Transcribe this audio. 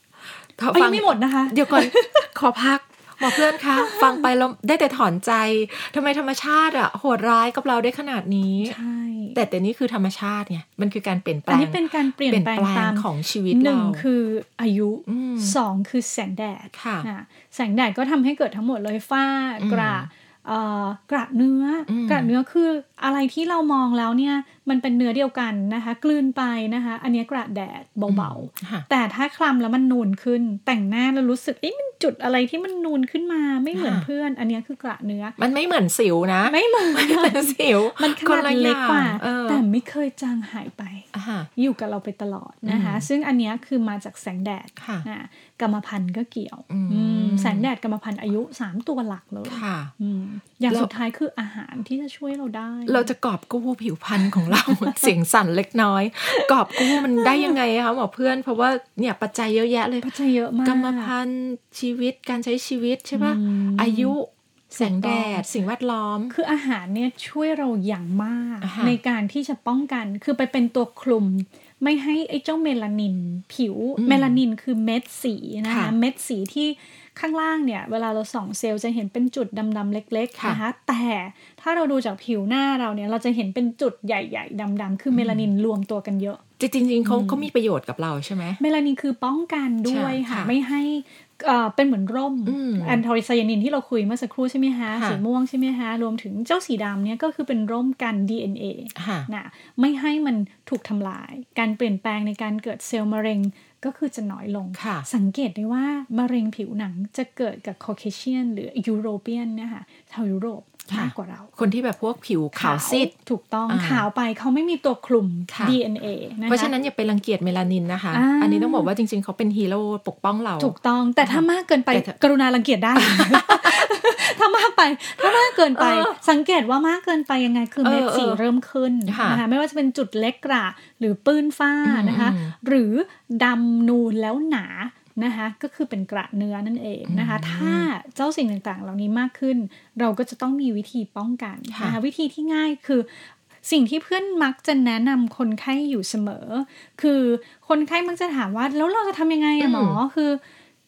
ถ้า เอ้ย ฟั ยังงไม่หมดนะคะ เดี๋ยวก่อน ขอพักบอกเพื่อนคะ ฟังไปแล้วได้แต่ถอนใจทำไมธรรมชาติอะโหดร้ายกับเราได้ขนาดนี้ ใช่ แต่แต่นี่คือธรรมชาติไงมันคือการเปลี่ยนแปล อัน ง นี้เป็นการเปลี่ยนแปลงตาม ของชีวิต ห เรา นึ่งคืออายุ อืม สองคือแสงแดด ค่ะ อ่แสงแดดก็ทำให้เกิดทั้งหมดเลยฝ้า อืม กระเอ่อกระเนื้ออ ม กระเนื้อคืออะไรที่เรามองแล้วเนี่ยมันเป็นเนื้อเดียวกันนะคะ กลืนไปนะคะ อันเนี้ยกระแดดเบา ค่ะ ๆแต่ถ้าคลำแล้วมันนูนขึ้น แต่งหน้าแล้วรู้สึกเอ๊ะมันจุดอะไรที่มันนูนขึ้นมาไม่เหมือน ค่ะ เพื่อน อันเนี้ยคือกระเนื้อ มันไม่เหมือนสิวนะ ไม่เหมือน เป็นสิว มันขนาดเล็กกว่า คนละอย่งเออ แต่ไม่เคยจางหายไป อ่ะฮะ อยู่กับเราไปตลอดนะคะ อืม ซึ่งอันเนี้ยคือมาจากแสงแดด ค่ะ อ่ะกรรมพันธุ์ก็เกี่ยว อืม อืมแสงแดดกรรมพันธุ์อายุสามตัวหลักเลย ค่ะ อืมอย่าง แล้ว สุดท้ายคืออาหารที่จะช่วยเราได้ เราจะกอบกู้ผิวพรรณของเรา เสียงสั่นเล็กน้อย กอบกู้มันได้ยังไงคะหมอเพื่อนเพราะว่าเนี่ยปัจจัยเยอะแยะเลย ปัจจัยเยอะมาก กรรมพันธุ์ชีวิตการใช้ชีวิตใช่ปะ อืม อายุแสงแด ถูกต้ ด อง สิ่งแวดล้อม คืออาหารเนี่ยช่วยเราอย่างมาก อ่าฮะ ในการที่จะป้องกันคือไปเป็นตัวคลุม ไม่ให้ไอ้เจ้าเมลานิน ผิว อืม เมลานินคือเม็ดสีนะคะ ค่ะ เม็ดสีที่ข้างล่างเนี่ย เวลาเราส่องเซลล์จะเห็นเป็นจุดดำๆเล็กๆ ค่ะ นะคะแต่ถ้าเราดูจากผิวหน้าเราเนี่ยเราจะเห็นเป็นจุดใหญ่ๆดำๆคือเมลานินรวมตัวกันเยอะ จริงๆจริงๆเขาเขามีประโยชน์กับเราใช่ไหม เมลานินคือป้องกันด้วย ใช่ ค่ะ ค่ะ ไม่ให้เอ่อเป็นเหมือนร่ม อืม แอนโทไซยานินที่เราคุยเมื่อสักครู่ใช่ไหมฮะ ค่ะ สีม่วงใช่ไหมฮะรวมถึงเจ้าสีดำเนี่ยก็คือเป็นร่มกัน DNA ค่ะ นะไม่ให้มันถูกทำลาย การเปลี่ยนแปลงในการเกิดเซลล์มะเร็งก็คือจะน้อยลง ค่ะ สังเกตได้ว่ามะเร็งผิวหนังจะเกิดกับคอเคเชียนหรือยุโรเปียนเนี่ยค่ะชาวยุโรปมากกว่าเรา คนที่แบบพวกผิวขาวซีด ถูกต้อง อ่า ขาวไปเขาไม่มีตัวคลุม ค่ะ DNA นะคะ เพราะฉะนั้นอย่าไปรังเกียจเมลานินนะคะ อ่า อันนี้ต้องบอกว่าจริง ๆเขาเป็นฮีโร่ปกป้องเรา ถูกต้องแต่ถ้ามากเกินไป แต่ถ้าก รุณารังเกียจได้ ถ้ามากไป ถ้ามากเกินไป เออ สังเกตว่ามากเกินไปยังไงคือเม็ด เออเออ สีเริ่มขึ้น ค่ะ นะคะไม่ว่าจะเป็นจุดเล็กกระหรือปื้นฝ้า อืม นะคะ อืม หรือดำนูนแล้วหนานะคะก็คือเป็นกระเนื้อนั่นเองนะคะ อืม ถ้าเจ้าสิ่งต่างๆ เหล่านี้มากขึ้น เราก็จะต้องมีวิธีป้องกัน ค่ะ นะคะวิธีที่ง่ายคือ สิ่งที่เพื่อนมักจะแนะนำคนไข้อยู่เสมอ คือคนไข้มักจะถามว่าแล้วเราจะทำยังไงอะหมออคือ